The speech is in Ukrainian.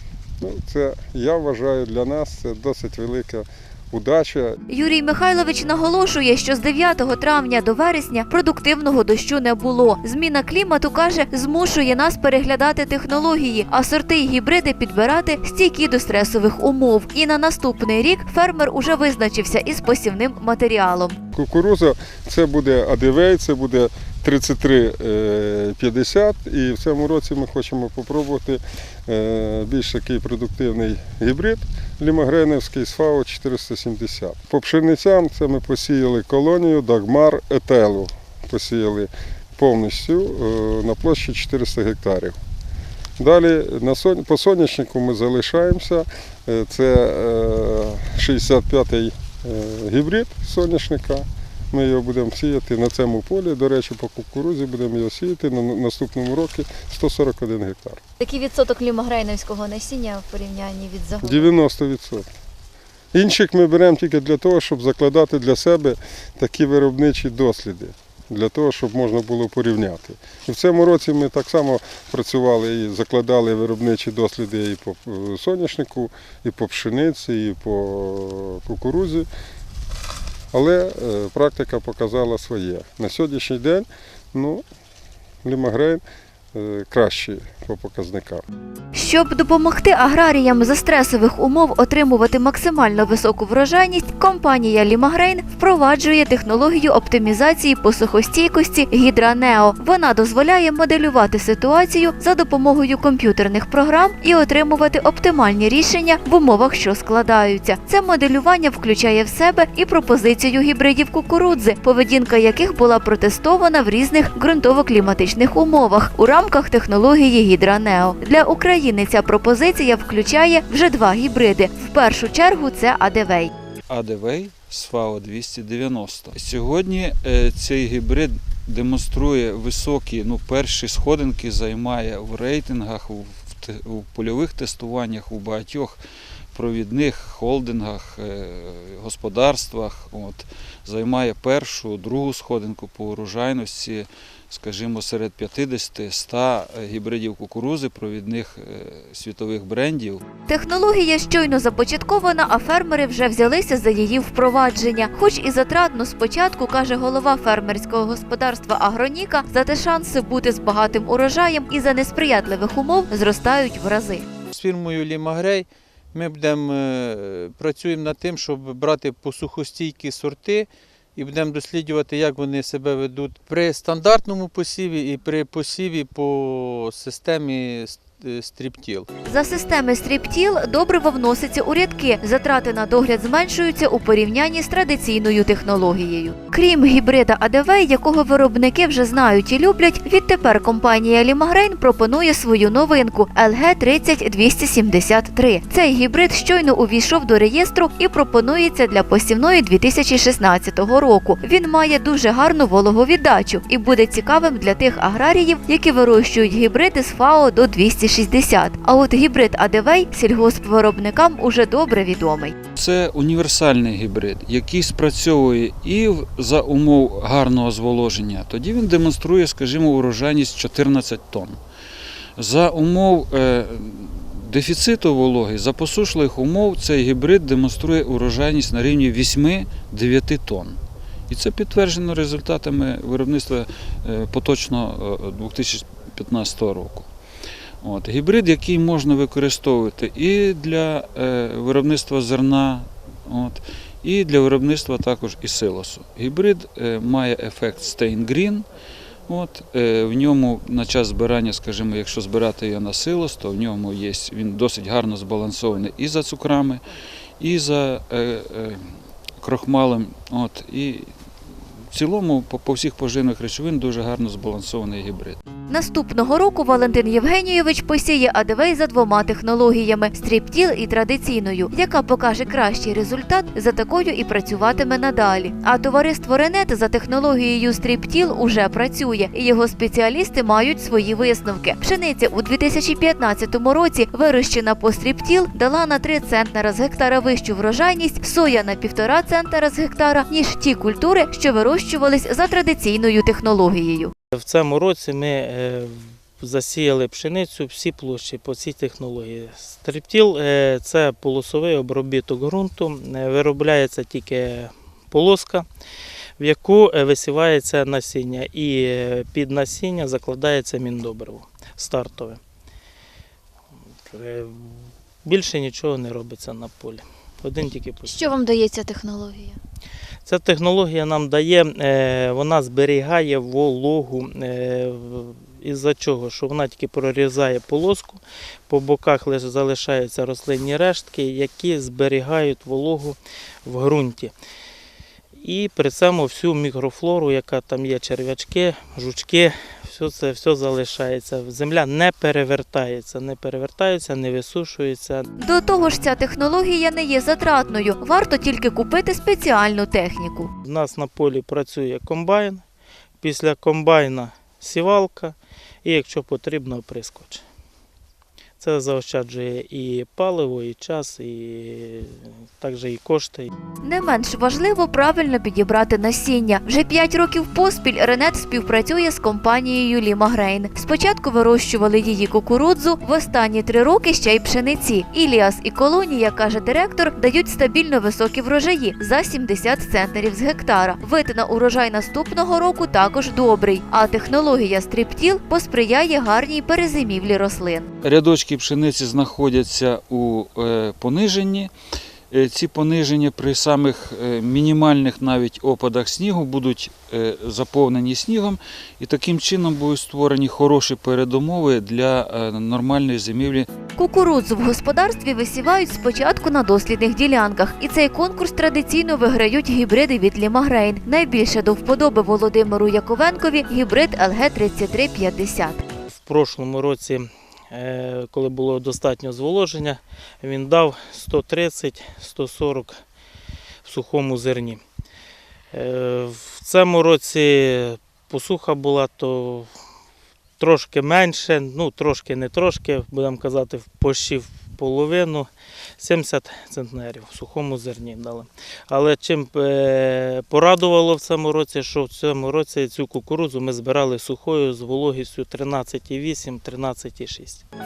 ну, це я вважаю для нас це досить велика удача Юрій Михайлович наголошує, що з 9 травня до вересня продуктивного дощу не було. Зміна клімату каже, змушує нас переглядати технології, а сорти й гібриди підбирати стійкі до стресових умов. І на наступний рік фермер уже визначився із посівним матеріалом. Кукуруза це буде адивей, це буде 33,50 і в цьому році ми хочемо спробувати більш такий продуктивний гібрид лімагренівський СФАО 470. По пшеницям це ми посіяли колонію Дагмар Етелу. Посіяли повністю е, на площі 400 гектарів. Далі по соняшнику ми залишаємося. Е, Це е, 65-й е, гібрид соняшника. Ми його будемо сіяти на цьому полі. До речі, по кукурузі будемо його сіяти на наступному році 141 гектар. Який відсоток лімагрейновського насіння в порівнянні від загалу? 90%. Інших ми беремо тільки для того, щоб закладати для себе такі виробничі досліди, для того, щоб можна було порівняти. І в цьому році ми так само працювали і закладали виробничі досліди і по е, соняшнику, і по пшениці, і по кукурузі. Але е, практика показала своє. На сьогоднішній день ну, лімагрейн е, кращий по показникам. Щоб допомогти аграріям за стресових умов отримувати максимально високу врожайність, компанія Лімагрейн впроваджує технологію оптимізації посухостійкості Гідранео. Вона дозволяє моделювати ситуацію за допомогою комп'ютерних програм і отримувати оптимальні рішення в умовах, що складаються. Це моделювання включає в себе і пропозицію гібридів кукурудзи, поведінка яких була протестована в різних ґрунтово-кліматичних умовах у рамках технології Гідранео. Для України ця пропозиція включає вже два гібриди. В першу чергу це Адевей. АДВ з ФАО 290. Сьогодні е, цей гібрид демонструє високі, ну, перші сходинки займає в рейтингах, в польових тестуваннях, у багатьох провідних холдингах, е, господарствах. От, займає першу, другу сходинку по урожайності, скажімо, серед 50-100 гібридів кукурузи провідних е, світових брендів. Технологія щойно започаткована, а фермери вже взялися за її впровадження. Хоч і затратно спочатку, каже голова фермерського господарства Агроніка, зате шанси бути з багатим урожаєм і за несприятливих умов зростають в рази. З фірмою Лімагрей ми будемо е, працюємо над тим, щоб брати посухостійкі сорти і будемо досліджувати, як вони себе ведуть при стандартному посіві і при посіві по системі стріптіл. За системи стріптіл добриво вноситься у рядки. Затрати на догляд зменшуються у порівнянні з традиційною технологією. Окрім гібрида АДВ, якого виробники вже знають і люблять, відтепер компанія Лімагрейн пропонує свою новинку LG 30273. Цей гібрид щойно увійшов до реєстру і пропонується для посівної 2016 року. Він має дуже гарну вологовіддачу і буде цікавим для тих аграріїв, які вирощують гібриди з ФАО до 260. А от гібрид АДВ сільгоспвиробникам уже добре відомий. Це універсальний гібрид, який спрацьовує і за умов гарного зволоження. Тоді він демонструє, скажімо, урожайність 14 тонн. За умов е, дефіциту вологи, за посушливих умов, цей гібрид демонструє урожайність на рівні 8-9 тонн. І це підтверджено результатами виробництва е, поточного е, 2015 року. От, гібрид, який можна використовувати і для е, виробництва зерна, от, і для виробництва також і силосу. Гібрид е, має ефект Stain Green. От, е, в ньому на час збирання, скажімо, якщо збирати його на силос, то в ньому є, він досить гарно збалансований і за цукрами, і за е, е, крохмалем. От, і в цілому по, по всіх поживних речовин дуже гарно збалансований гібрид. Наступного року Валентин Євгенійович посіє АДВ за двома технологіями стріптіл і традиційною, яка покаже кращий результат, за такою і працюватиме надалі. А товариство Ренет за технологією стріптіл уже працює, і його спеціалісти мають свої висновки. Пшениця у 2015 році, вирощена по стріптіл, дала на 3 центнера з гектара вищу врожайність, соя на 1,5 центнера з гектара, ніж ті культури, що вирощувались за традиційною технологією. В цьому році ми е, засіяли пшеницю всі площі по цій технології. Стриптіл е, це полосовий обробіток ґрунту, е, виробляється тільки полоска, в яку висівається насіння, і під насіння закладається міндобриво стартове. Більше нічого не робиться на полі. Один тільки посів. Що вам дає ця технологія? Ця технологія нам дає, е, вона зберігає вологу. е, Із-за чого? Що вона тільки прорізає полоску, по боках залишаються рослинні рештки, які зберігають вологу в ґрунті. І при цьому всю мікрофлору, яка там є, черв'ячки, жучки, все це все залишається. Земля не перевертається, не перевертається, не висушується, До того ж, ця технологія не є затратною. Варто тільки купити спеціальну техніку. У нас на полі працює комбайн, після комбайна сівалка і, якщо потрібно, оприскувач. Це заощаджує і паливо, і час, і також і кошти. Не менш важливо правильно підібрати насіння. Вже 5 років поспіль Ренет співпрацює з компанією Лімагрейн. Спочатку вирощували її кукурудзу, в останні три роки ще й пшениці. Іліас і колонія, каже директор, дають стабільно високі врожаї за 70 центнерів з гектара. Вид на урожай наступного року також добрий. А технологія стріптіл посприяє гарній перезимівлі рослин. Рядочки пшениці знаходяться у е, пониженні. Е, Ці пониження при самих е, мінімальних навіть опадах снігу будуть заповнені снігом, і таким чином будуть створені хороші передумови для нормальної зимівлі Кукурудзу в господарстві висівають спочатку на дослідних ділянках, і цей конкурс традиційно виграють гібриди від Лімагрейн. Найбільше до вподоби Володимиру Яковенкові гібрид ЛГ 3350. В прошлому році, коли було достатньо зволоження, він дав 130-140 в сухому зерні. Е, В цьому році посуха була, то трошки менше, ну трошки не трошки, будемо казати, в пощі в половину. 70 центнерів в сухому зерні дали. Але чим е, порадувало в цьому році, що в цьому році цю кукурудзу ми збирали сухою з вологістю 13,8-13,6.